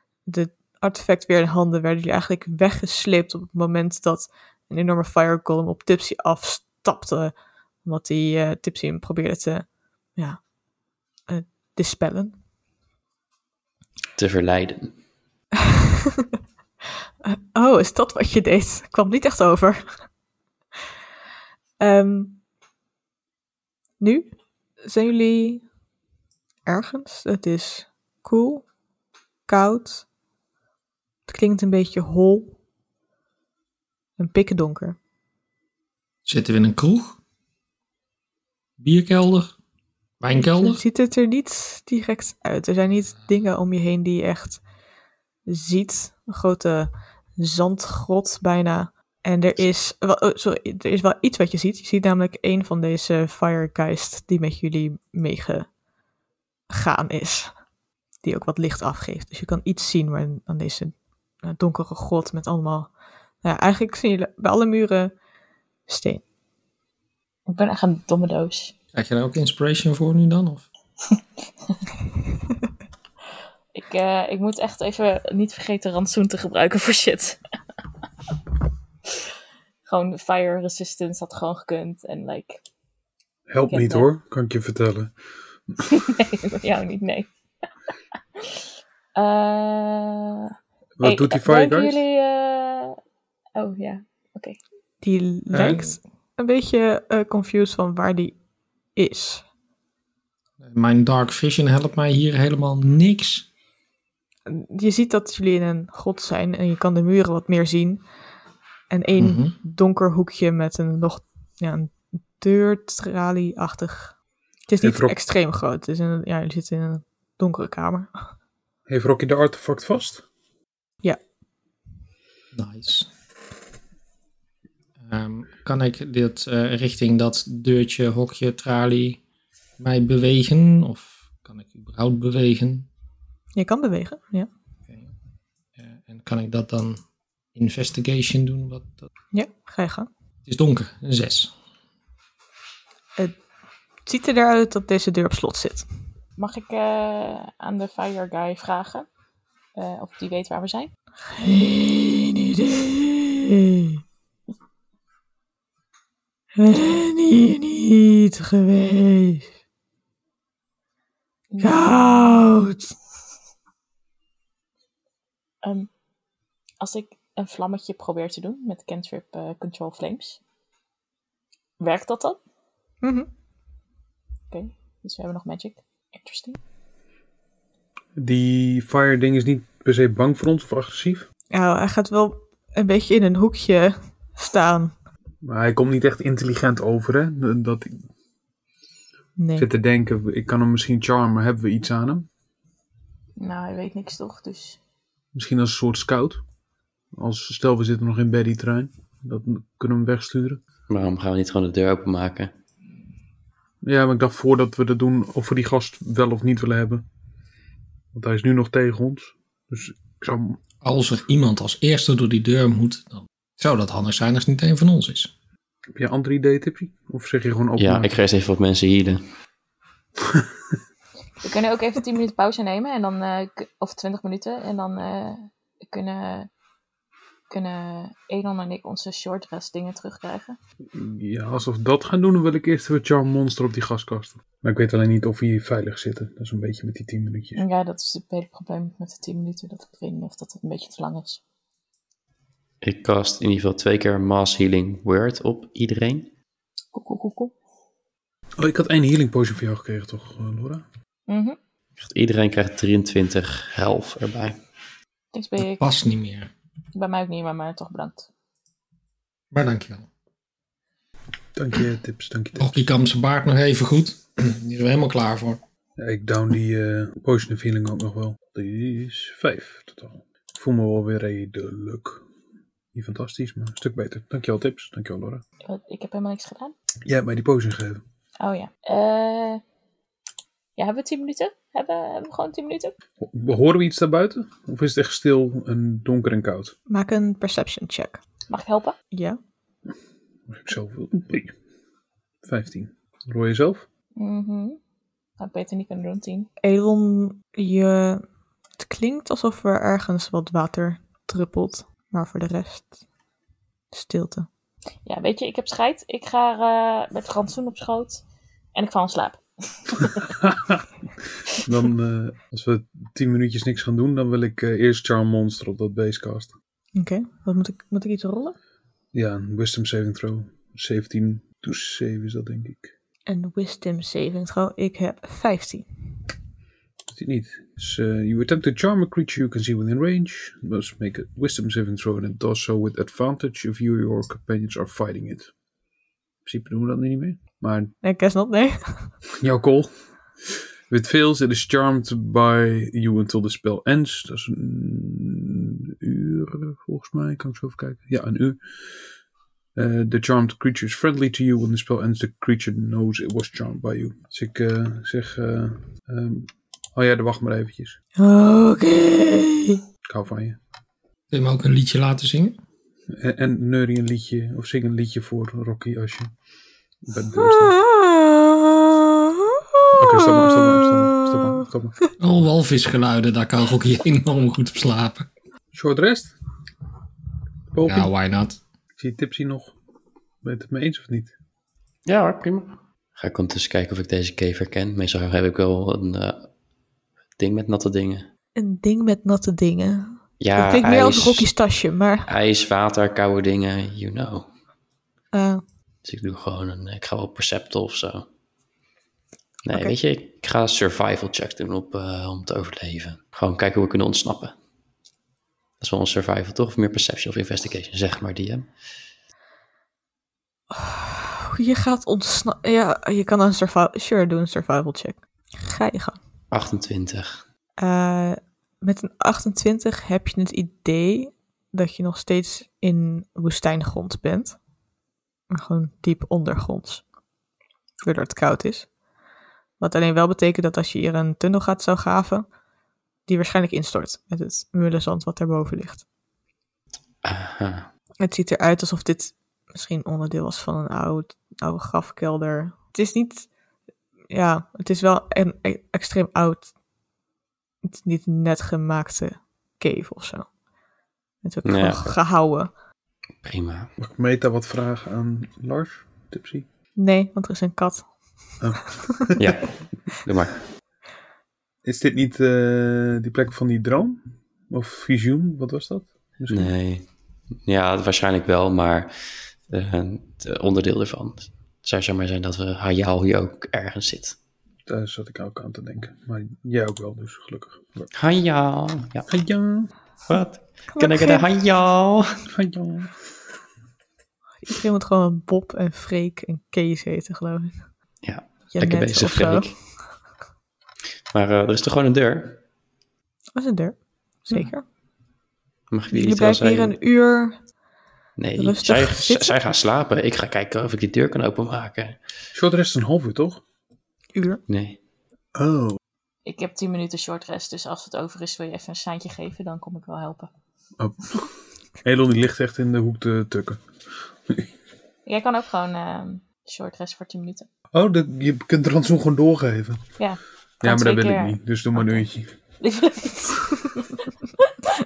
de artefact weer in handen, werden jullie eigenlijk weggesleept op het moment dat een enorme fire golem op Tipsy afstapte. Omdat die eh, Tipsy hem probeerde te ja, eh, dispellen. Te verleiden. Oh, is dat wat je deed? Kwam niet echt over. Ehm, nu zijn jullie ergens. Het is koel, koud. Het klinkt een beetje hol. En pikdonker. Zitten we in een kroeg? Bierkelder? Dan Wijnkelder? ziet het er niet direct uit. Er zijn niet dingen om je heen die je echt ziet. Een grote zandgrot bijna. En er is, wel- oh, sorry, er is wel iets wat je ziet. Je ziet namelijk een van deze firegeist die met jullie meegegaan is. Die ook wat licht afgeeft. Dus je kan iets zien maar aan deze eh, donkere grot met allemaal... Nou, ja, eigenlijk zien jullie bij alle muren steen. Ik ben echt een domme doos. Krijg je daar ook inspiration voor nu dan? Of? Ik, eh, ik moet echt even niet vergeten rantsoen te gebruiken voor shit. gewoon fire resistance had gewoon gekund. En like, Help Ja, niet dat- hoor, kan ik je vertellen. nee, met jou niet, nee. Eh, Wat hey, doet die eh, blijven Fireguys? jullie... eh, Oh ja, Die lijkt een beetje eh, confused van waar die is. Mijn dark vision helpt mij hier helemaal niks. Je ziet dat jullie in een grot zijn en je kan de muren wat meer zien. En één Mhm. donker hoekje met een nog ja, een deurtralie-achtig. Het is Heeft niet Rob- extreem groot. Het is een, ja, je zit in een donkere kamer. Heeft Rocky de artefact vast? Mhm. Nice. Ehm, kan ik dit eh, richting dat deurtje, hokje, tralie mij bewegen? Of kan ik überhaupt bewegen? Je kan bewegen, ja. Eh, en kan ik dat dan investigation doen? Wat, dat- Ja, ga je gang. Het is donker, een zes. Het ziet er eruit dat deze deur op slot zit. mag ik eh, aan de fire guy vragen? eh, of die weet waar we zijn? Geen idee. We zijn hier niet geweest. Koud. Ehm, als ik een vlammetje probeer te doen met cantrip eh, Control Flames, Werkt dat dan? Mhm. Oké, dus we hebben nog magic. Interesting. Die fire ding is niet per se bang voor ons of agressief. Ja, hij gaat wel een beetje in een hoekje staan. Maar hij komt niet echt intelligent over, hè? Dat ik Nee. zit te denken, ik kan hem misschien charmen, hebben we iets aan hem? Nou, hij weet niks toch, dus... Misschien als een soort scout. Als, stel, we zitten nog in Baddy trein. Dat kunnen we hem wegsturen. Waarom gaan we niet gewoon de deur openmaken? Ja, maar ik dacht voordat we dat doen, of we die gast wel of niet willen hebben. Want hij is nu nog tegen ons. Dus ik zou hem Als er iemand als eerste door die deur moet, dan zou dat handig zijn als het niet een van ons is. Heb je een ander idee, Tipje? Of zeg je gewoon open? Ja, ik ga eerst even wat mensen healen. We kunnen ook even 10 minuten pauze nemen, en dan, eh, k- of 20 minuten, en dan eh, kunnen, kunnen Elon en ik onze short rest dingen terugkrijgen. Ja, als we dat gaan doen, dan wil ik eerst weer Charm Monster op die gaskast. Maar ik weet alleen niet of we hier veilig zitten. Dat is een beetje met die 10 minuutjes. Ja, dat is het hele probleem met de 10 minuten. Dat ik weet niet of dat een beetje te lang is. Ik cast in ieder geval twee keer Mass Healing Word op iedereen. Koek, koek, koek, koek. Oh, ik had één healing potion voor jou gekregen, toch, eh, Laura? Mhm. Echt, Iedereen krijgt 23 health erbij. Niks bij, Dat past niet meer. bij mij ook niet, maar, maar toch bedankt. Maar dankjewel. Dank je, tips. Dank je, tips. Rocky kam zijn baard nog even goed. Die zijn we helemaal klaar voor. Ja, ik down die eh, potion of healing ook nog wel. Die is 5 totaal. Ik voel me wel weer redelijk. Niet fantastisch, maar een stuk beter. Dankjewel, tips. Dankjewel, Laura. Wat- Eh, Ik heb helemaal niks gedaan. Jij hebt mij die potion gegeven. Oh ja. Eh, ja, hebben we 10 minuten? Hebben, hebben we gewoon 10 minuten? Ho- Horen we iets daarbuiten? Of is het echt stil en donker en koud? Maak een perception check. Mag ik helpen? Ja. Mag ik zelf wel? 15. Roy jezelf? Mhm. Had ik beter niet kunnen doen, 10. Elon, je... het klinkt alsof er ergens wat water druppelt. Maar voor de rest, stilte. Ja, weet je, ik heb scheid. Ik ga eh, met rantsoen op schoot. En ik val in slaap. Dan, eh, als we tien minuutjes niks gaan doen, dan wil ik eh, eerst Charm Monster op dat base casten. Oké, wat moet ik, moet ik iets rollen? Ja, een Wisdom Saving Throw. 17 to save is dat, denk ik. Een wisdom saving throw. Ik heb 15. Is die niet? Dus, eh, you attempt to charm a creature you can see within range. Must make a Wisdom Saving Throw and it does so with advantage if you or your companions are fighting it. In principe doen we dat nu niet meer. Maar Nee, guess not, nee. Jouw call. With fails, it is charmed by you until the spell ends. Dat is een uur, volgens mij. Kan ik zo even kijken? Ja, een uur. Eh, the charmed creature is friendly to you. When the spell ends, the creature knows it was charmed by you. Dus ik eh, zeg... eh, ehm, oh ja, dan wacht maar eventjes. Oké. Ik hou van je. Kun je hem ook een liedje laten zingen? En, en neurie een liedje. Of zing een liedje voor Rocky als je... bij de deur staat. Oké, Oké, stop maar, stop maar, stop maar, stop maar, stop maar. Al Oh, walvisgeluiden, daar kan Rocky enorm goed op slapen. Short rest? Poging? Ja, why not? Ik zie Tipsy nog. Ben je het mee eens of niet? Ja hoor, prima. Ga ik ondertussen kijken of ik deze kever ken. Meestal heb ik wel een eh, ding met natte dingen. Een ding met natte dingen. Ja, dat klinkt meer als ijs- Rocky's tasje, maar... ijs, water, koude dingen, you know. eh, Dus ik doe gewoon een, ik ga wel percepten of zo. Nee, Oké. weet je, ik ga survival check doen op, eh, om te overleven. Gewoon kijken hoe we kunnen ontsnappen. Dat is wel een survival toch? Of meer perception of investigation, zeg maar die. hè? je gaat ontsnappen. Ja, je kan een survival... Sure, doe een survival check. Ga je gang. 28. Eh, met een 28 heb je het idee dat je nog steeds in woestijngrond bent. Maar gewoon diep ondergronds. Doordat het koud is. Wat alleen wel betekent dat als je hier een tunnel gaat zou graven, die waarschijnlijk instort met het mullenzand wat daarboven ligt. Aha. Het ziet eruit alsof dit misschien onderdeel was van een oud, oude grafkelder. Het is niet. Ja, het is wel een, e- extreem oud. Het is niet een net gemaakte cave of zo. Het is ook Ja. gewoon gehouden. Prima. Mag ik Meta wat vragen aan Lars? Tipsy? Nee, want er is een kat. Ja, doe maar. Is dit niet eh, die plek van die droom? Of visioen? Wat was dat? Misschien. Nee. Ja, waarschijnlijk wel, maar eh, het onderdeel ervan. Het zou zomaar zijn dat we Hayao hier ook ergens zit. Daar zat ik ook aan te denken. Maar jij ook wel, dus gelukkig. Hayao. Ja, Hayao, wat? Kom Kan op, ik Grim. de Hayao? Hayao. Iedereen moet gewoon Bob en Freek en Kees heten, geloof ik. Ja, Janet lekker of bezig, zo. Freek. Maar eh, er is toch gewoon een deur? Dat is een deur. Zeker. Mag ik die Jullie niet wel blijven hier zijn? een uur. Nee, rustig zij, zitten? zij gaan slapen. Ik ga kijken of ik die deur kan openmaken. Short rest een half uur, toch? Uur. Nee. Oh. Ik heb 10 minuten short rest, dus als het over is, wil je even een seintje geven, dan kom ik wel helpen. oh. Elon die ligt echt in de hoek te tukken. Jij kan ook gewoon ehm, short rest voor 10 minuten. Oh, dat- je kunt er dan zo gewoon doorgeven. Ja. Ja, maar twee dat wil keer. ik niet. Dus doe maar een uurtje.